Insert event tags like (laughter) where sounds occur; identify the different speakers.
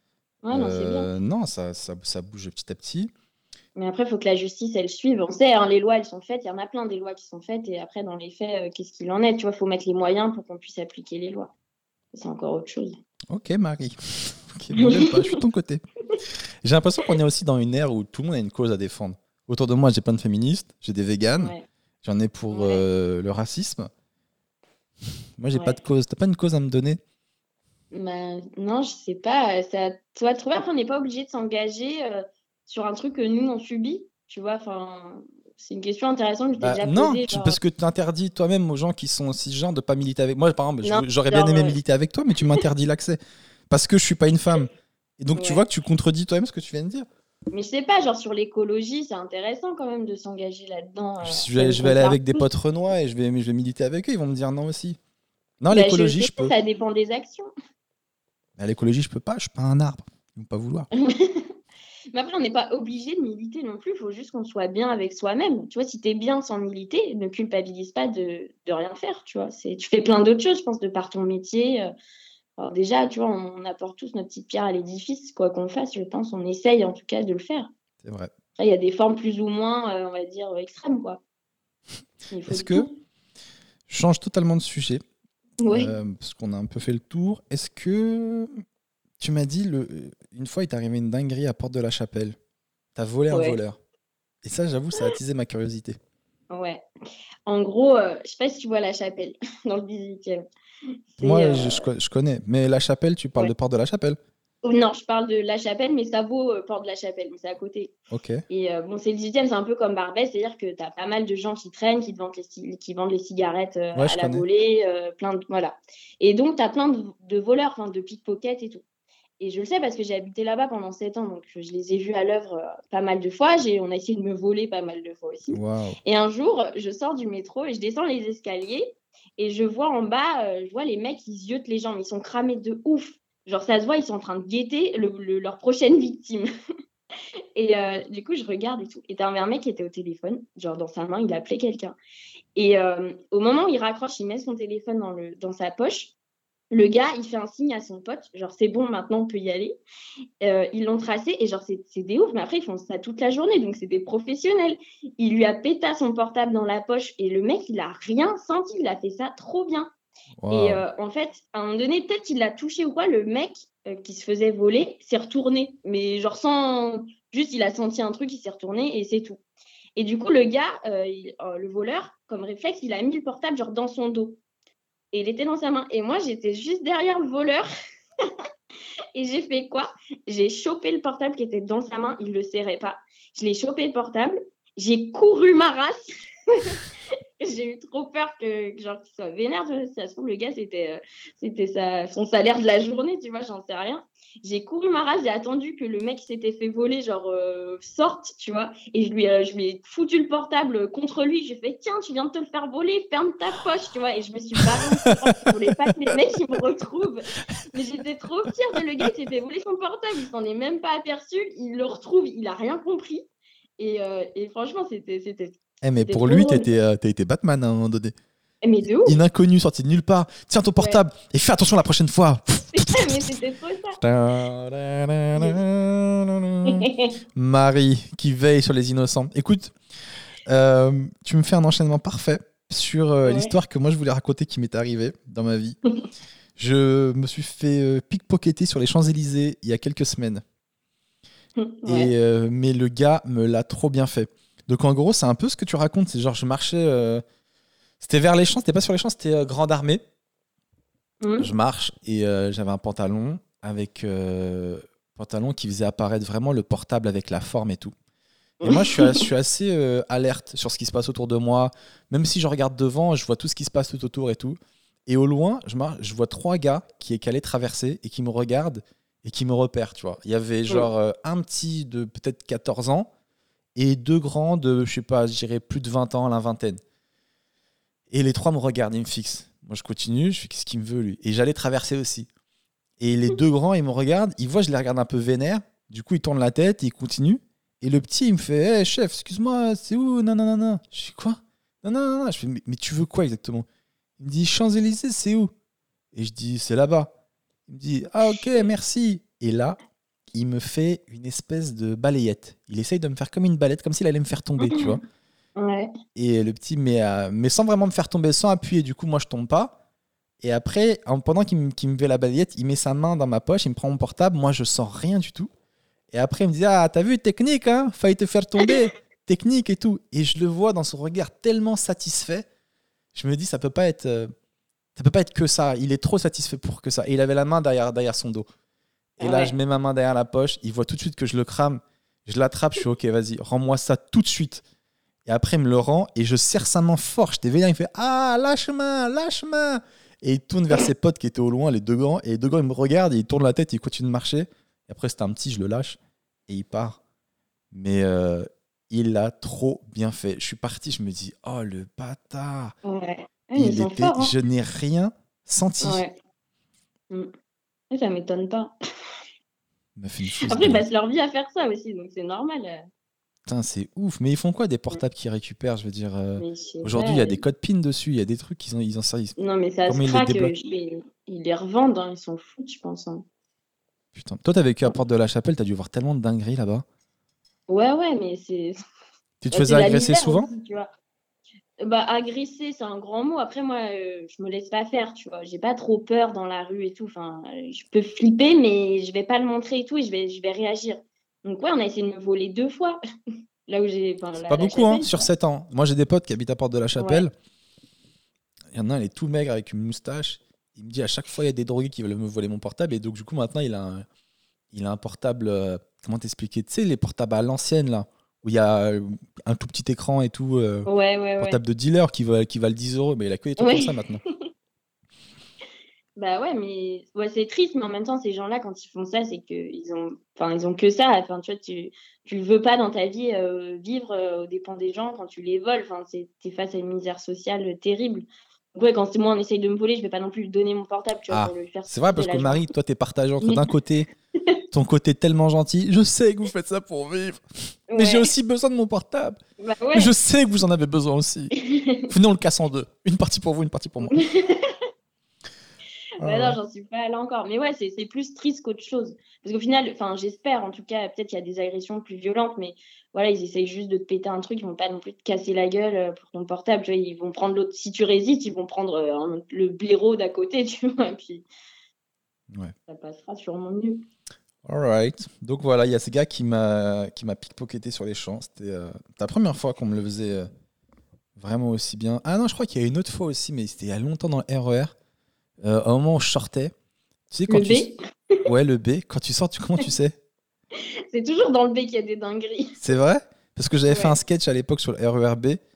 Speaker 1: Ouais, non, bien.
Speaker 2: Euh, non, ça, ça, ça bouge petit à petit.
Speaker 1: Mais après, il faut que la justice, elle suive. On sait, hein, les lois, elles sont faites. Il y en a plein des lois qui sont faites. Et après, dans les faits, euh, qu'est-ce qu'il en est? Tu vois, il faut mettre les moyens pour qu'on puisse appliquer les lois. C'est encore autre chose.
Speaker 2: Ok, Marie. (laughs) Ok, moi, j'aime pas, je suis de ton côté. J'ai l'impression qu'on est aussi dans une ère où tout le monde a une cause à défendre. Autour de moi, j'ai plein de féministes, j'ai des véganes,
Speaker 1: Ouais.
Speaker 2: j'en ai pour
Speaker 1: Ouais.
Speaker 2: euh, le racisme. Moi, j'ai
Speaker 1: Ouais.
Speaker 2: pas de cause. T'as pas une cause à me donner?
Speaker 1: Bah, non, je sais pas. C'est à toi de trouver. Après, on n'est pas obligé de s'engager euh, sur un truc que nous, on subit. Tu vois, enfin, c'est une question intéressante que je
Speaker 2: Bah,
Speaker 1: déjà
Speaker 2: Non,
Speaker 1: posée.
Speaker 2: tu- parce que tu interdis toi-même aux gens qui sont cisgenres de pas militer avec moi. Par exemple, je- j'aurais bien aimé militer avec toi, mais tu m'interdis l'accès. Parce que je suis pas une femme. Et donc, tu vois que tu contredis toi-même ce que tu viens de dire.
Speaker 1: Mais je sais pas, genre sur l'écologie, c'est intéressant quand même de s'engager là-dedans. euh,
Speaker 2: je vais, je vais aller avec des potes renois et je vais, je vais militer avec eux. Ils vont me dire non aussi. Non,
Speaker 1: Bah,
Speaker 2: l'écologie, je
Speaker 1: pas,
Speaker 2: peux.
Speaker 1: Ça dépend des actions.
Speaker 2: À l'écologie, je peux pas. Je suis pas un arbre. Ils vont pas vouloir. (laughs)
Speaker 1: Mais après, on n'est pas obligé de militer non plus. Il faut juste qu'on soit bien avec soi-même. Tu vois, si tu es bien sans militer, ne culpabilise pas de, de rien faire. Tu vois, c'est, tu fais plein d'autres choses, je pense, de par ton métier. euh. Alors déjà, tu vois, on, on apporte tous notre petite pierre à l'édifice. Quoi qu'on fasse, je pense, on essaye en tout cas de le faire.
Speaker 2: C'est vrai.
Speaker 1: Il y a des formes plus ou moins, euh, on va dire, extrêmes, quoi. (laughs) De
Speaker 2: que je change totalement de sujet?
Speaker 1: Ouais.
Speaker 2: euh, parce qu'on a un peu fait le tour. Est-ce que tu m'as dit le, une fois il t'est arrivé une dinguerie à Porte de la Chapelle T'as volé un
Speaker 1: Ouais.
Speaker 2: voleur. Et ça, j'avoue, ça a attisé ma curiosité.
Speaker 1: Ouais. En gros, euh, je sais pas si tu vois la chapelle (laughs) dans le 18e. C'est,
Speaker 2: Moi,
Speaker 1: euh,
Speaker 2: je, je co- je connais. Mais la Chapelle, tu parles
Speaker 1: Ouais.
Speaker 2: de Porte de la Chapelle
Speaker 1: Non, je parle de la chapelle, mais ça vaut euh, Porte de la Chapelle, mais c'est à côté.
Speaker 2: Ok.
Speaker 1: Et euh, bon, c'est le 18e, c'est un peu comme Barbès, c'est-à-dire que tu as pas mal de gens qui traînent, qui te vendent les, qui vendent les cigarettes euh,
Speaker 2: Ouais,
Speaker 1: à la volée, euh, plein de, voilà. Et donc, tu as plein de, de voleurs, enfin, de pickpockets et tout. Et je le sais parce que j'ai habité là-bas pendant 7 ans, donc je les ai vus à l'œuvre pas mal de fois. On a essayé de me voler pas mal de fois aussi.
Speaker 2: Waouh.
Speaker 1: Et un jour, je sors du métro et je descends les escaliers et je vois en bas, je vois les mecs, ils ziotent les gens, mais ils sont cramés de ouf. Genre, ça se voit, ils sont en train de guetter le- le- leur prochaine victime. (laughs) et euh, du coup, je regarde et tout. Et t'as un mec qui était au téléphone, genre dans sa main, il appelait quelqu'un. Et euh, au moment où il raccroche, il met son téléphone dans, sa poche. Le gars, il fait un signe à son pote, genre c'est bon, maintenant on peut y aller. Euh, ils l'ont tracé et genre c'est c'est des ouf, mais après ils font ça toute la journée, donc c'est des professionnels. Il lui a pété son portable dans la poche et le mec, il a rien senti, il a fait ça trop bien. Et euh, en fait, à un moment donné, peut-être qu'il l'a touché ou quoi, le mec euh, qui se faisait voler s'est retourné, mais genre sans. Juste, il a senti un truc, il s'est retourné et c'est tout. Et du coup, le gars, euh, il- le voleur, comme réflexe, il a mis le portable genre dans son dos. Et il était dans sa main. Et moi, j'étais juste derrière le voleur. (laughs) et j'ai fait quoi? J'ai chopé le portable qui était dans sa main, il le serrait pas. Je l'ai chopé le portable, j'ai couru ma race. (laughs) (laughs) j'ai eu trop peur que, que genre qu'il soit vénère. ça se trouve, le gars, c'était euh, c'était sa- son salaire de la journée, tu vois, j'en sais rien. J'ai couru ma race, j'ai attendu que le mec s'était fait voler, genre, euh, sorte, tu vois. Et je lui, euh, je lui ai foutu le portable contre lui. J'ai fait, tiens, tu viens de te le faire voler, ferme ta poche, tu vois. Et je me suis barrée. Je voulais pas que les mecs ils me retrouvent. Mais j'étais trop fière de le gars qui s'est fait voler son portable. Il s'en est même pas aperçu. Il le retrouve, il a rien compris. Et, et franchement, c'était-
Speaker 2: Eh, mais pour lui, euh, t'as été Batman à un moment donné.
Speaker 1: Mais de ouf,
Speaker 2: Une inconnue sortie de nulle part. Tiens ton portable et fais attention la prochaine fois. (laughs)
Speaker 1: mais c'était trop ça. (laughs)
Speaker 2: Marie qui veille sur les innocents. Écoute, euh, tu me fais un enchaînement parfait sur euh,
Speaker 1: Ouais.
Speaker 2: l'histoire que moi je voulais raconter qui m'est arrivée dans ma vie. (laughs) je me suis fait euh, pickpocketer sur les Champs-Élysées il y a quelques semaines.
Speaker 1: Ouais.
Speaker 2: Et, mais le gars me l'a trop bien fait. Donc en gros, c'est un peu ce que tu racontes. C'est genre, je marchais, euh, C'était vers les champs, c'était pas sur les champs, c'était euh, Grande Armée.
Speaker 1: Hum.
Speaker 2: Je marche et euh, j'avais un pantalon avec pantalon qui faisait apparaître vraiment le portable avec la forme et tout. Et moi, je suis, je suis assez euh, alerte sur ce qui se passe autour de moi. Même si je regarde devant, je vois tout ce qui se passe tout autour et tout. Et au loin, je, marche, je vois trois gars qui, qui allaient traverser et qui me regardent et qui me repèrent, tu vois. Il y avait genre euh, un petit de peut-être 14 ans et deux grands de, je sais pas, je dirais plus de 20 ans, la vingtaine. Et les trois me regardent, ils me fixent. Moi, je continue, je fais qu'est-ce qu'il me veut, lui. Et j'allais traverser aussi. Et les deux grands, ils me regardent, ils voient, je les regarde un peu vénère. Du coup, ils tournent la tête, ils continuent. Et le petit, il me fait Hé, chef, excuse-moi, c'est où? Non, non, non, non. Je dis Quoi? Non, non, non, non. Je fais mais, mais tu veux quoi exactement? Il me dit Champs-Élysées, c'est où? Et je dis C'est là-bas. Il me dit Ah, ok, merci. Et là, il me fait une espèce de balayette. Il essaye de me faire comme une balette, comme s'il allait me faire tomber, tu vois. (laughs)
Speaker 1: Ouais.
Speaker 2: Et le petit, mais, euh, mais sans vraiment me faire tomber, sans appuyer. Du coup, moi, je tombe pas. Et après, en- pendant qu'il me, qu'il me fait la balayette, il met sa main dans ma poche, il me prend mon portable. Moi, je sens rien du tout. Et après, il me dit Ah, t'as vu, technique, hein Failli te faire tomber. (laughs) technique et tout. Et je le vois dans son regard tellement satisfait. Je me dis Ça peut pas être. euh, ça peut pas être que ça. Il est trop satisfait pour que ça. Et il avait la main derrière, derrière son dos. Et là,
Speaker 1: Ouais.
Speaker 2: je mets ma main derrière la poche. Il voit tout de suite que je le crame. Je l'attrape. Je suis OK, vas-y, rends-moi ça tout de suite. Et après, il me le rend et je serre sa main fort. J'étais vénère. Il me fait Ah, lâche-main, lâche-main. Et il tourne vers ses potes qui étaient au loin, les deux grands. Et les deux grands, ils me regardent et ils tournent la tête et ils continuent de marcher. Et après, c'était un petit, je le lâche et il part. Mais euh, il l'a trop bien fait. Je suis parti, je me dis Oh, le bâtard.
Speaker 1: Ouais.
Speaker 2: Il était,
Speaker 1: forts, hein.
Speaker 2: je n'ai rien senti.
Speaker 1: Ouais. Ça m'étonne pas. Après, ils passent leur vie à faire ça aussi, donc c'est normal. euh.
Speaker 2: Putain, c'est ouf. Mais ils font quoi des portables qu'ils récupèrent Je veux dire. euh, Aujourd'hui, il y a des codes PIN dessus. Il y a des trucs qu'ils ont, ils en servent.
Speaker 1: Non, mais ça se craque. euh, Ils, ils les revendent, hein, ils s'en foutent, je pense. hein.
Speaker 2: Putain. Toi, t'as vécu à Porte de la Chapelle. T'as dû voir tellement de dingueries là-bas.
Speaker 1: Ouais, ouais, mais c'est.
Speaker 2: Tu te faisais agresser souvent
Speaker 1: aussi, tu vois. Bah, agresser, c'est un grand mot. Après, moi, euh, je me laisse pas faire, tu vois. J'ai pas trop peur dans la rue et tout. Enfin, je peux flipper, mais je vais pas le montrer et tout, et je vais, je vais réagir. Donc, ouais, on a essayé de me voler deux fois. (laughs) Là où j'ai. enfin,
Speaker 2: Pas beaucoup, hein, sur. 7 ans. Moi, j'ai des potes qui habitent à Porte de la Chapelle. Il y en a un, il est tout maigre avec une moustache. Il me dit à chaque fois, il y a des drogués qui veulent me voler mon portable. Et donc, du coup, maintenant, il a un, il a un portable. euh, comment t'expliquer? Tu sais, les portables à l'ancienne, là, où il y a euh, un tout petit écran et tout. euh,
Speaker 1: Ouais, ouais, ouais.
Speaker 2: portable de dealer qui, va, qui valent 10 euros. Mais il a que des trucs
Speaker 1: Ouais.
Speaker 2: comme ça maintenant. (laughs)
Speaker 1: Bah ouais, mais ouais, c'est triste, mais en même temps, ces gens-là, quand ils font ça, c'est qu'ils ont, enfin, ils ont que ça. Enfin, tu vois, tu, tu veux pas dans ta vie euh, vivre euh, aux dépens des gens quand tu les voles. Enfin, t'es face à une misère sociale terrible. Ouais, quand c'est moi, on essaye de me voler, je vais pas non plus lui donner mon portable, tu vois,
Speaker 2: Ah,
Speaker 1: pour lui faire.
Speaker 2: C'est vrai, parce que Marie, toi, t'es partagé entre (laughs) d'un côté ton côté tellement gentil. Je sais que vous faites ça pour vivre. Mais j'ai aussi besoin de mon portable.
Speaker 1: Bah ouais.
Speaker 2: Mais je sais que vous en avez besoin aussi. (laughs) Venez, on le casse en deux. Une partie pour vous, une partie pour moi. (laughs)
Speaker 1: Bah non, j'en suis pas là encore. Mais ouais, c'est plus triste qu'autre chose. Parce qu'au final, enfin, j'espère, en tout cas, peut-être qu'il y a des agressions plus violentes, mais voilà, ils essayent juste de te péter un truc, ils vont pas non plus te casser la gueule euh, pour ton portable. Tu vois, ils vont prendre l'autre. Si tu résistes, ils vont prendre euh, le blaireau d'à côté, (laughs) tu vois, et puis
Speaker 2: Ouais.
Speaker 1: ça passera sûrement mieux.
Speaker 2: Alright. Donc voilà, il y a ce gars qui m'a qui m'a pickpocketé sur les champs. C'était euh, la première fois qu'on me le faisait euh, vraiment aussi bien. Ah non, je crois qu'il y a une autre fois aussi, mais c'était il y a longtemps dans le RER. Euh, au moment où je sortais. Tu sais quand
Speaker 1: Le
Speaker 2: tu
Speaker 1: B,
Speaker 2: Ouais, le B. Quand tu sors, tu... comment tu sais? (laughs)
Speaker 1: C'est toujours dans le B qu'il y a des dingueries.
Speaker 2: C'est vrai? Parce que j'avais fait un sketch à l'époque sur le RER B.